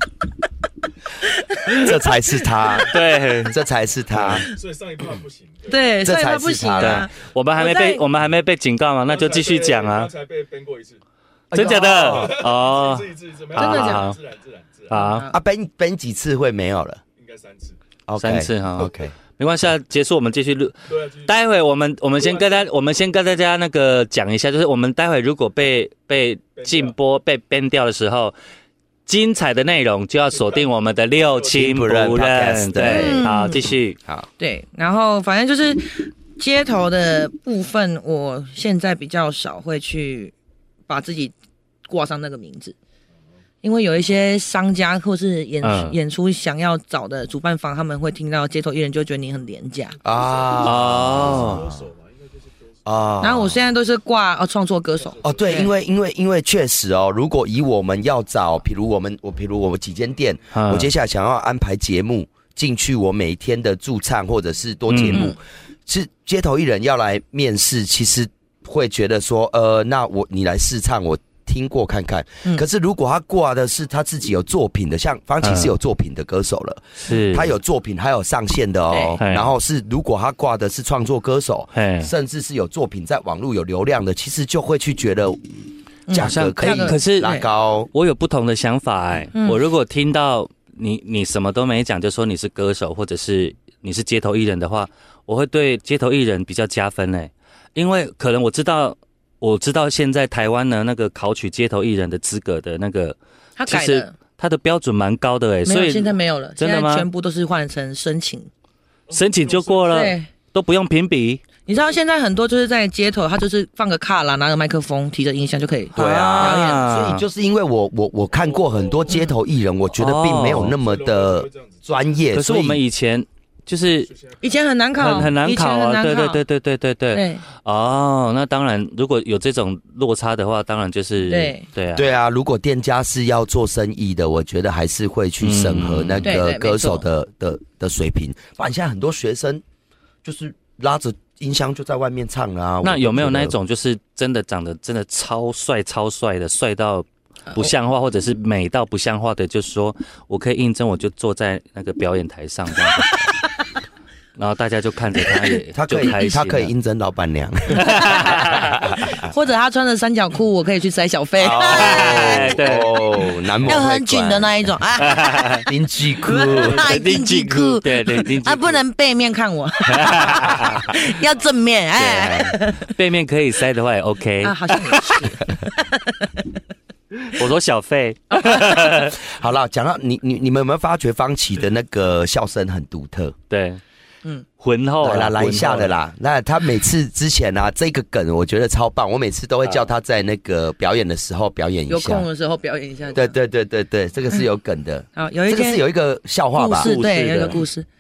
这才是他，对。 这才 是他。所以上一趴不行。对，对这所以才他是不行他啊啦。我们还没我被在我们还没被警告嘛，那就继续讲啊刚，才被 ban 过一次，真假的哦哦，一次一次，真真的假的自然自然自然，好，啊，奔奔几次会没有了应该三次。 ？OK，三次哈 OK，没关系，啊，结束我们继续录。对啊，继续待会我们我们先跟大我们先跟大家那个讲一下，就是我们待会如果被被禁播被 ban 掉的时候，精彩的内容就要锁定我们的六亲不六亲不认认。 podcast，对，对好，继续。好，对，然后反正就是街头的部分，我现在比较少会去把自己挂上那个名字，因为有一些商家或是演、嗯演出想要找的主办方，他们会听到街头艺人就觉得你很廉价。啊哦，手嘛，应该就是歌手。啊然后我现在都是挂哦创作歌手，哦，对，对因为因为因为确实哦，如果以我们要找，比如我们我比如我们几间店，嗯我接下来想要安排节目进去，我每天的驻唱或者是多节嗯目，是街头艺人要来面试，其实会觉得说，呃，那我你来试唱我。听过看看，嗯可是如果他挂的是他自己有作品的，像方嗯琦是有作品的歌手了，是他有作品，还有上线的哦。对哎然后是如果他挂的是创作歌手，嘿甚至是有作品在网络有流量的，其实就会去觉得价嗯好像格可以可可是哎拉高。我有不同的想法哎、嗯我如果听到你你什么都没讲就说你是歌手或者是你是街头艺人的话，我会对街头艺人比较加分哎、因为可能我知道我知道现在台湾的那个考取街头艺人的资格的那个他其改实了，它的标准蛮高的哎、没所有现以在没有了，真的现吗在全部都是换成申请。申请就过了，对，都不用评比你知道现在很多就是在街头，他就是放个卡啦，拿个麦克风，提着音箱就可以。对啊所以就是是因为我我我看过很多街头艺人，我觉得并没有那么的专业，可是我们所以以前就是以前很难考，很很难以前考很啊，难对对考对对对对对。对哦，那当然，如果有这种落差的话，当然就是对对啊，对啊，如果店家是要做生意的，我觉得还是会去审核嗯那对对个没歌手错的的的水平。不然现在很多学生就是拉着音箱就在外面唱啊。我那都有没有觉得那一？种就是真的长得真的超帅超帅的，帅到不像话，或者是美到不像话的？就是说我可以应征，我就坐在那个表演台上，这样子 然后大家就看着他也他就可以开心，他可以。 应征老板 娘。或者他穿着三角裤，我可以去塞小费，哎对哦，男 模要很紧的那一种啊，丁字裤。一定记裤，对对，定 制啊，不能背面看 我，要正面对哎。啊背面可以塞的话也 OK 啊，。好像也是。我说小费，好了，讲到你你你们有没有发觉方琦的那个笑声很独特？对，嗯嗯，浑厚来哦啦啦，来一下的。浑厚啦。那他每次之前啊，这个梗我觉得超棒，我每次都会叫他在那个表演的时候表演一有下空。的时候表演一下。对对对对对，这个是有梗的。好，有嗯一这个天是有一个笑话故吧？事，故事对，的有一个故事。